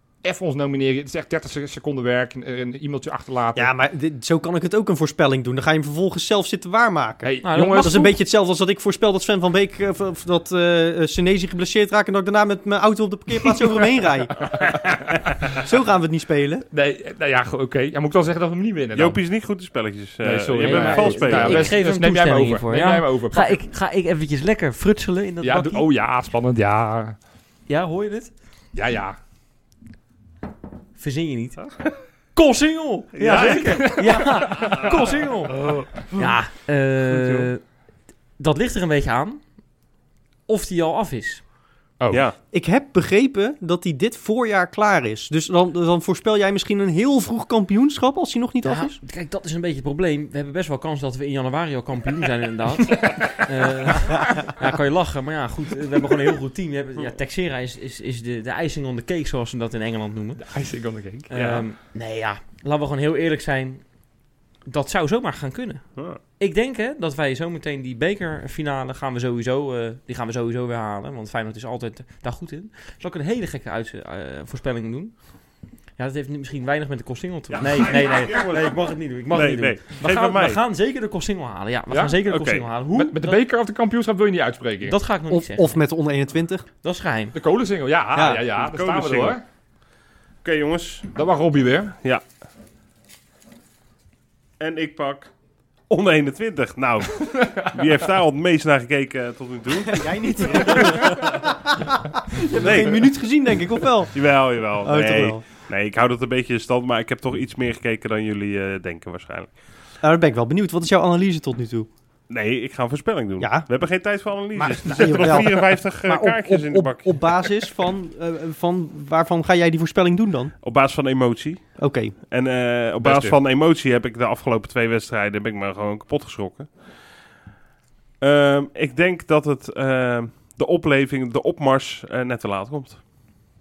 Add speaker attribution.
Speaker 1: Even ons nomineren. Het is echt 30 se- seconden werk. Een, een e-mailtje achterlaten.
Speaker 2: Ja, maar dit- zo kan ik het ook een voorspelling doen. Dan ga je hem vervolgens zelf zitten waarmaken.
Speaker 1: Hey,
Speaker 3: Nou,
Speaker 1: jongens,
Speaker 2: dat is een beetje hetzelfde als dat ik voorspel dat Sven van Beek eh, of- of dat eh eh, Senesi geblesseerd raakt en dat ik daarna met mijn auto op de parkeerplaats over hem heen rij. Zo gaan we het niet spelen.
Speaker 1: Nee, nou ja, go- oké. Ja, moet ik dan zeggen dat we hem niet winnen dan?
Speaker 4: Jopie is niet goed in spelletjes. eh,
Speaker 1: Nee, sorry.
Speaker 4: Je bent
Speaker 1: Ja,
Speaker 4: een vals
Speaker 1: ja, ja,
Speaker 4: speler.
Speaker 3: Ik
Speaker 1: best-
Speaker 3: geef
Speaker 1: best-
Speaker 3: hem
Speaker 1: Neem jij hem
Speaker 3: toestemming
Speaker 1: over.
Speaker 3: hiervoor,
Speaker 1: Neem
Speaker 3: ja.
Speaker 1: jij hem over.
Speaker 3: Ga ik, ga ik eventjes lekker frutselen in dat
Speaker 1: Ja,
Speaker 3: bakkie?
Speaker 1: doe- oh ja, spannend. Ja,
Speaker 3: Ja, hoor je dit?
Speaker 1: ja, ja.
Speaker 3: Verzin je niet. Koolsingel! Ja, zeker. Oh. Ja, koolsingel. Ja, eh, dat ligt er een beetje aan of die al af is.
Speaker 1: Oh.
Speaker 4: Ja,
Speaker 2: Ik heb begrepen dat hij dit voorjaar klaar is. Dus dan, dan voorspel jij misschien een heel vroeg kampioenschap als hij nog niet af
Speaker 3: Ja,
Speaker 2: is.
Speaker 3: Kijk, dat is een beetje het probleem. We hebben best wel kans dat we in januari al kampioen zijn, inderdaad. Eh, ja, kan je lachen. Maar ja, goed, we hebben gewoon een heel goed team. We hebben, ja, Texera is, is, is de, de icing on the cake, zoals ze dat in Engeland noemen.
Speaker 1: I think on the cake.
Speaker 3: Ehm, nee, ja. Laten we gewoon heel eerlijk zijn. Dat zou zomaar gaan kunnen.
Speaker 4: Ja.
Speaker 3: Ik denk hè, dat wij zometeen die bekerfinale gaan we sowieso, eh, die gaan we sowieso weer halen. Want Feyenoord is altijd daar goed in. Zal ik een hele gekke uit, eh, voorspelling doen? Ja, dat heeft misschien weinig met de Kostingel te Nee, nee, nee. Nee, ik mag het niet doen. Ik mag
Speaker 4: nee,
Speaker 3: het niet
Speaker 4: nee.
Speaker 3: doen. We
Speaker 4: Geef aan
Speaker 3: gaan, we
Speaker 4: mij.
Speaker 3: gaan zeker de Kostingel halen. Ja, we
Speaker 1: Ja?
Speaker 3: gaan zeker de
Speaker 4: Oké.
Speaker 3: Kostingel halen. Hoe?
Speaker 1: Met, met de
Speaker 3: dat,
Speaker 1: beker of de kampioenschap wil je niet uitspreken.
Speaker 3: dat ga ik nog niet
Speaker 2: Of,
Speaker 3: zeggen.
Speaker 2: of met de onder 21.
Speaker 3: Dat is geheim.
Speaker 1: De kolensingel, ja, ja,
Speaker 2: Ja,
Speaker 1: ja.
Speaker 4: de
Speaker 1: ja. Daar staan we er,
Speaker 4: kolensingel.
Speaker 1: hoor.
Speaker 4: Oké, jongens.
Speaker 1: Dat was Robbie weer.
Speaker 4: En ik pak Onder 21. Nou, wie heeft daar al het meest naar gekeken eh, tot nu toe?
Speaker 2: Jij niet. Je hebt
Speaker 4: Nee.
Speaker 2: geen minuut gezien, denk ik, of wel?
Speaker 4: Jawel, jawel.
Speaker 2: Oh, toch
Speaker 4: nee.
Speaker 2: wel.
Speaker 4: nee, ik hou dat een beetje in stand, maar ik heb toch iets meer gekeken dan jullie eh, denken waarschijnlijk.
Speaker 2: Nou, dan ben ik wel benieuwd. Wat is jouw analyse tot nu toe?
Speaker 4: Nee, ik ga een voorspelling doen.
Speaker 2: Ja.
Speaker 4: We hebben geen tijd voor analyses.
Speaker 2: Maar-
Speaker 4: er
Speaker 2: nou,
Speaker 4: zitten nog
Speaker 2: jawel.
Speaker 4: 54 eh,
Speaker 2: Maar op,
Speaker 4: kaartjes
Speaker 2: op,
Speaker 4: in de
Speaker 2: op-
Speaker 4: bak. Op,
Speaker 2: op basis van, eh, van waarvan ga jij die voorspelling doen dan?
Speaker 4: basis van emotie.
Speaker 2: Oké,
Speaker 4: En eh, op
Speaker 1: Best
Speaker 4: basis
Speaker 1: weer.
Speaker 4: van emotie heb ik de afgelopen twee wedstrijden ben ik me gewoon kapot geschrokken. Ehm, ik denk dat het, ehm, de opleving, de opmars eh, net te laat komt.